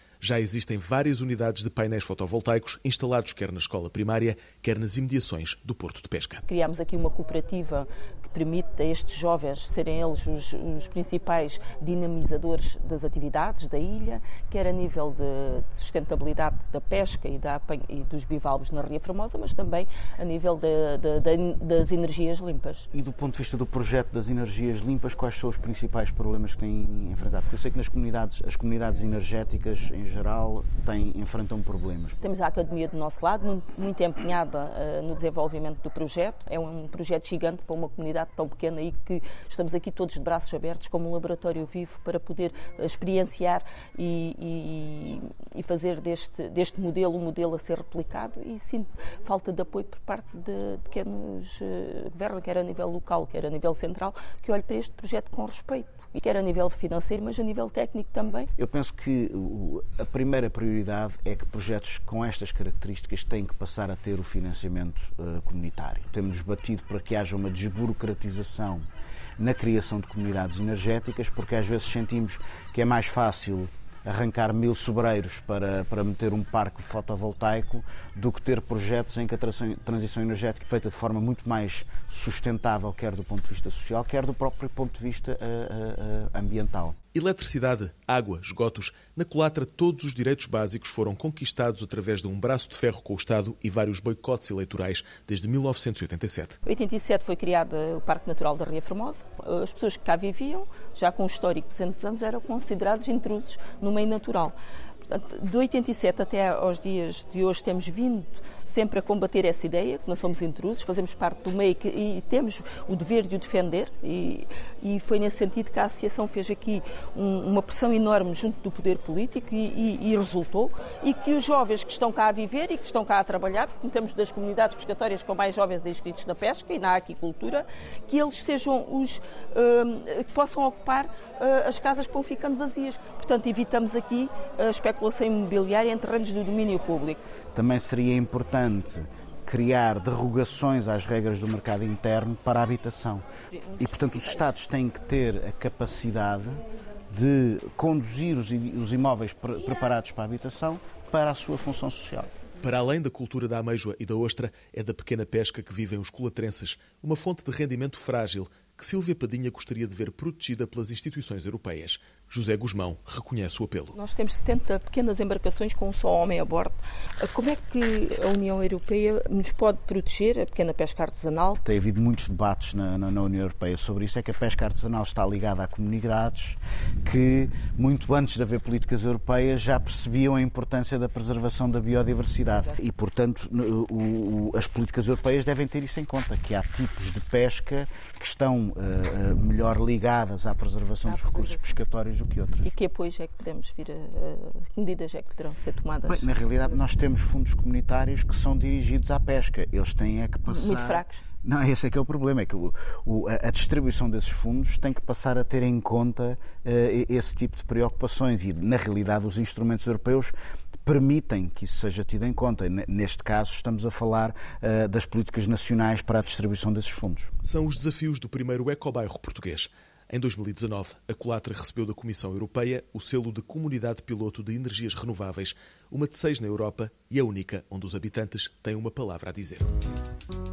Já existem várias unidades de painéis fotovoltaicos instalados quer na escola primária, quer nas imediações do Porto de Pesca. Criámos aqui uma cooperativa permite a estes jovens serem eles os, os principais dinamizadores das atividades da ilha, quer a nível de, sustentabilidade da pesca e, da, e, dos bivalves na Ria Formosa, mas também a nível de, de, das energias limpas. E do ponto de vista do projeto das energias limpas, quais são os principais problemas que têm enfrentado? Porque eu sei que nas comunidades, as comunidades energéticas em geral têm, enfrentam problemas. Temos a Academia do nosso lado, muito, muito empenhada uh, no desenvolvimento do projeto. É um projeto gigante para uma comunidade tão pequena e que estamos aqui todos de braços abertos como um laboratório vivo para poder uh, experienciar e, e, e, fazer deste, deste modelo um modelo a ser replicado e sim falta de apoio por parte de, de quem nos governa, quer a nível local, quer a nível central, que olhe para este projeto com respeito e quer a nível financeiro, mas a nível técnico também. Eu penso que a primeira prioridade é que projetos com estas características têm que passar a ter o financiamento uh, comunitário. Temos batido para que haja uma desburocratização na criação de comunidades energéticas, porque às vezes sentimos que é mais fácil arrancar mil sobreiros para, para meter um parque fotovoltaico do que ter projetos em que a transição energética é feita de forma muito mais sustentável, quer do ponto de vista social, quer do próprio ponto de vista uh, uh, ambiental. Eletricidade, água, esgotos. Na Colatra, todos os direitos básicos foram conquistados através de um braço de ferro com o Estado e vários boicotes eleitorais desde 1987. Em 87 foi criado o Parque Natural da Ria Formosa. As pessoas que cá viviam, já com um histórico de 200 anos, eram considerados intrusos no meio natural. Portanto, de 87 até aos dias de hoje temos vindo sempre a combater essa ideia, que nós somos intrusos, fazemos parte do meio que, e temos o dever de o defender e, e foi nesse sentido que a Associação fez aqui um, uma pressão enorme junto do poder político e, e, e, resultou e que os jovens que estão cá a viver e que estão cá a trabalhar, porque temos das comunidades pescatórias com mais jovens inscritos na pesca e na aquicultura, que eles sejam os um, que possam ocupar uh, as casas que vão ficando vazias. Portanto, evitamos aqui a especulação imobiliária em terrenos do domínio público. Também seria importante criar derrogações às regras do mercado interno para a habitação. E, portanto, os Estados têm que ter a capacidade de conduzir os imóveis preparados para a habitação para a sua função social. Para além da cultura da ameijoa e da ostra, é da pequena pesca que vivem os colatrenses, uma fonte de rendimento frágil que Silvia Padinha gostaria de ver protegida pelas instituições europeias. José Guzmão reconhece o apelo. Nós temos 70 pequenas embarcações com um só homem a bordo. Como é que a União Europeia nos pode proteger a pequena pesca artesanal? Tem havido muitos debates na, na, na União Europeia sobre isso. É que a pesca artesanal está ligada a comunidades que, muito antes de haver políticas europeias, já percebiam a importância da preservação da biodiversidade. Exato. E, portanto, o, o, as políticas europeias devem ter isso em conta, que há tipos de pesca que estão uh, melhor ligadas à preservação à dos recursos pescatórios do que outras. E que apoios é que podemos vir a, a que medidas é que poderão ser tomadas? Bem, na realidade, nós temos fundos comunitários que são dirigidos à pesca. Eles têm é que passar. Muito fracos Não, esse é que é o problema, é que o, o, a distribuição desses fundos tem que passar a ter em conta uh, esse tipo de preocupações e, na realidade, os instrumentos europeus permitem que isso seja tido em conta. Neste caso, estamos a falar uh, das políticas nacionais para a distribuição desses fundos. São os desafios do primeiro ecobairro português. Em 2019, a Colatra recebeu da Comissão Europeia o selo de Comunidade Piloto de Energias Renováveis, uma de seis na Europa e a única onde os habitantes têm uma palavra a dizer.